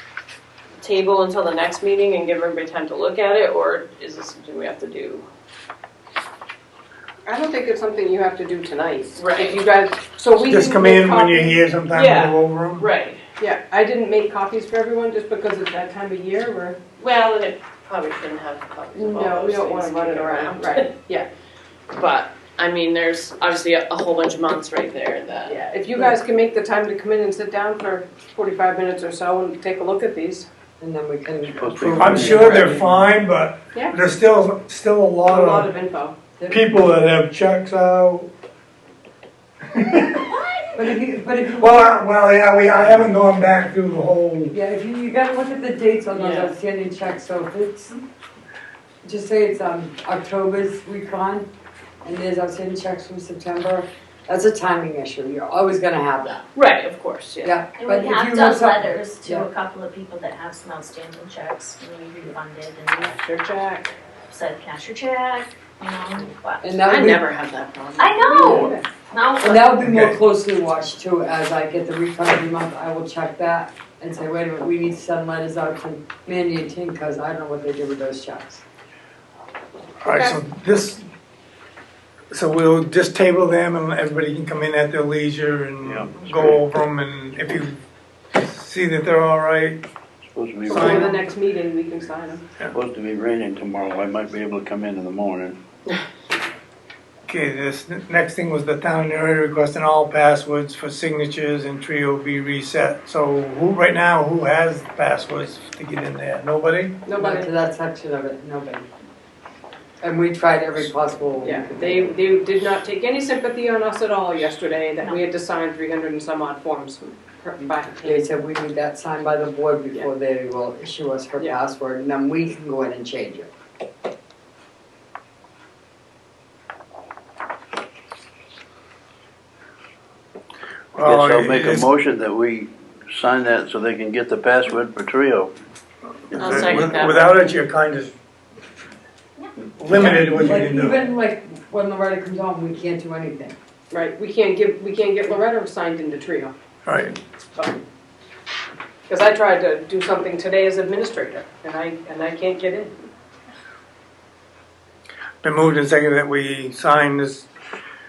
table until the next meeting and give everybody time to look at it, or is this something we have to do? I don't think it's something you have to do tonight. Right. If you guys, so we. Just didn't come make in when you're copies- here sometime, and Yeah. go over them. Right. Yeah, I didn't make copies for everyone just because it's that time of year where Well, and it probably shouldn't have copies of all No, we those don't wanna things run it kicking around, right, yeah, But, I mean, there's obviously a, a whole bunch of months right there that, yeah, if you guys can make the time to come in and sit down for forty-five minutes or so and take a look at these. And then we can Supposed to be approve. I'm them. sure they're fine, but Yeah. there's still, still A a lot lot of of info. people that have checks out. But if you, but if you, Well, I- well, yeah, we, I haven't gone back through the whole, yeah, if you, you gotta look at the dates on those Yeah. outstanding checks, so if it's, just say it's, um, October's week on, and there's outstanding checks from September, that's a timing issue, you're always gonna have that, right, of course, yeah. yeah. And But if we you have want done some- letters yeah. to a couple of people that have some outstanding checks, and we refunded, and we Sure, Jack. said cash your check, you know, but. And that I would be never had that problem. I Oh, know, And no, that will be more Okay. closely watched too, as I get the refund every month, I will check that and say, wait a minute, we need to send letters out to Mandy and Tink, cause I don't know what they did with those checks. alright, so this, so we'll just table them and everybody can come in at their leisure Yeah. and go over them and if you see that they're alright, Supposed to be, Sign For the them. rain- next meeting, we can sign them. supposed to be raining tomorrow. I might be able to come in in the morning. Okay, this n- next thing was the town area requesting all passwords for signatures and Trio be reset. So who, right now, who has passwords to get in there? Nobody? Not Nobody, To that section of it, nobody. And we tried every possible. we yeah, could they, do. they did not take any sympathy on us at all yesterday, that we had to sign three hundred and some odd forms per- by They said we need that signed by the board before they will issue us her Yeah. password, and then we can go in and change it. Yes, Well, I'll make a it's- motion that we sign that so they can get the password for Trio. I'll second with- that. Without it, you're kind of limited what you Like can do. even like when Loretta comes home, we can't do anything. Right, we can't give, we can't get Loretta signed into Trio. Right, Because I tried to do something today as administrator, and I, and I can't get in. been moved and seconded that we sign this